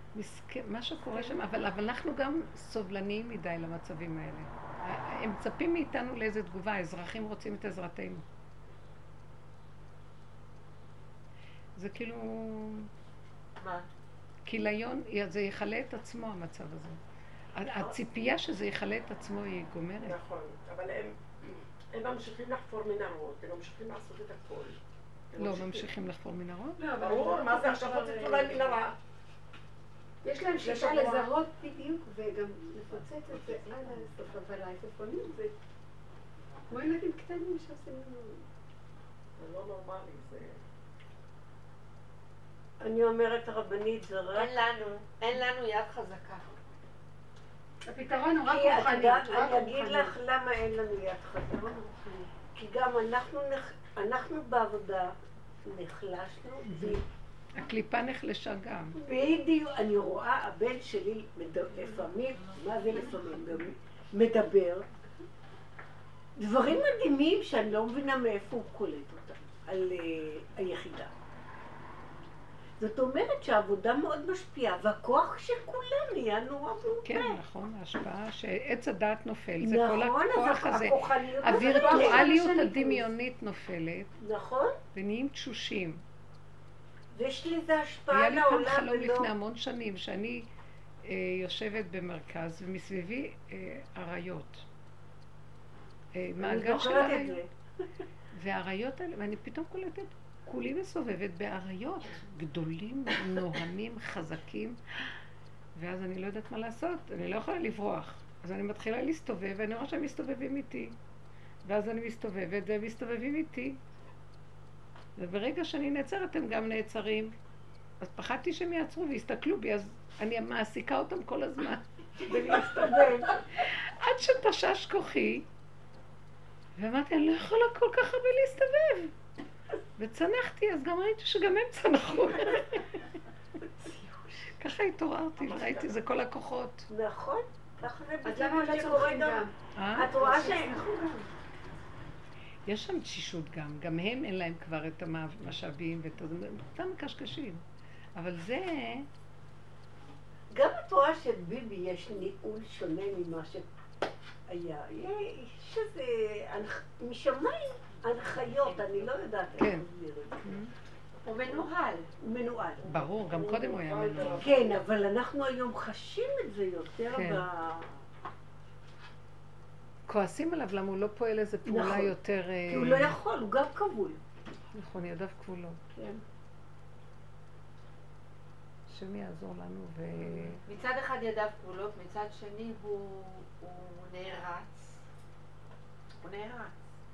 מסכן, מה שקורה שם, אבל, אבל אנחנו גם סובלניים מדי למצבים האלה. הם מצפים מאיתנו לאיזה תגובה, האזרחים רוצים את עזרתנו. זה כאילו מה? כיליון, זה יכלה את עצמו המצב הזה. הציפייה שזה יכלה את עצמו היא גומרת. נכון, אבל הם הם ממשיכים לחפור מנהרות, הם ממשיכים לעשות את הכל. הם לא ממשיכים לחפור מנהרות? לא, ברור, מה זה עכשיו פוצצו להם מנהרה? יש להם שיטה. לזהות בדיוק וגם לפוצץ את זה עד הסוף, אבל העפיפונים זה כמו ילדים קטנים שעושים לנו... זה לא נורמלי, זה... אני אומרת הרבנית, זה רק... אין לנו, אין לנו יד חזקה. הפתרון הוא רק רוחני. אני אגיד. לך למה אין לנו יד חזקה. כי גם אנחנו, נח- אנחנו בעבודה נחלשנו, הקליפה נחלשה גם. בדיוק, אני רואה, הבן שלי לפעמים, מה זה לפעמים? מדבר דברים מדהימים שאני לא מבינה מאיפה הוא קולט אותם, על uh, היחידה. זאת אומרת שהעבודה מאוד משפיעה, והכוח של כולם נהיה נורא מעובה. כן, נכון, ההשפעה שעץ הדעת נופל, זה כל נכון, הכוח הזה. הווירטואליות נופלת. הדמיונית נופלת, נכון, ונהיים תשושים. ויש לזה השפעה היה על לי פעם העולם חלום. לפני המון שנים, שאני אה, יושבת במרכז, ומסביבי אה, אריות. אה, אני מעגל של אריות. והאריות האלה, ואני פתאום קולטת, כולי מסובבת באריות, גדולים, נוהמים, חזקים, ואז אני לא יודעת מה לעשות, אני לא יכולה לברוח. אז אני מתחילה להסתובב, ואני רואה שהם מסתובבים איתי. ואז אני מסתובבת, והם מסתובבים איתי. וברגע שאני נעצרת, הם גם נעצרים. אז פחדתי שהם יעצרו ויסתכלו בי, אז אני מעסיקה אותם כל הזמן. ולהסתובב. עד שתשש כוחי, ואמרתי, אני לא יכולה כל כך הרבה להסתובב. וצנחתי, אז גם ראיתי שגם הם צנחו. ככה התעוררתי, וראיתי, זה כל הכוחות. נכון, ככה זה אז בדיוק למה מה לא שקורה גם. אה? את רואה שהם... יש שם תשישות גם, גם הם אין להם כבר את המשאבים ואת ה- אותם מקשקשים. אבל זה, גם את רואה שביבי יש ניהול שונה ממה שהיה. יש איזה... הנח- משמיים הנחיות, אני לא יודעת איך כן. להסביר את זה. הוא מנוהל. הוא מנוהל. ברור, גם קודם הוא היה מנהל. כן, אבל אנחנו היום חשים את זה יותר כן. ב... כועסים עליו למה הוא לא פועל איזה פעולה נכון. יותר... אה, כי הוא לא יכול, הוא גם כבול. נכון, ידיו כבולות. כן. השם יעזור לנו ו... מצד אחד ידיו כבולות, מצד שני הוא, הוא נערץ. הוא נערץ.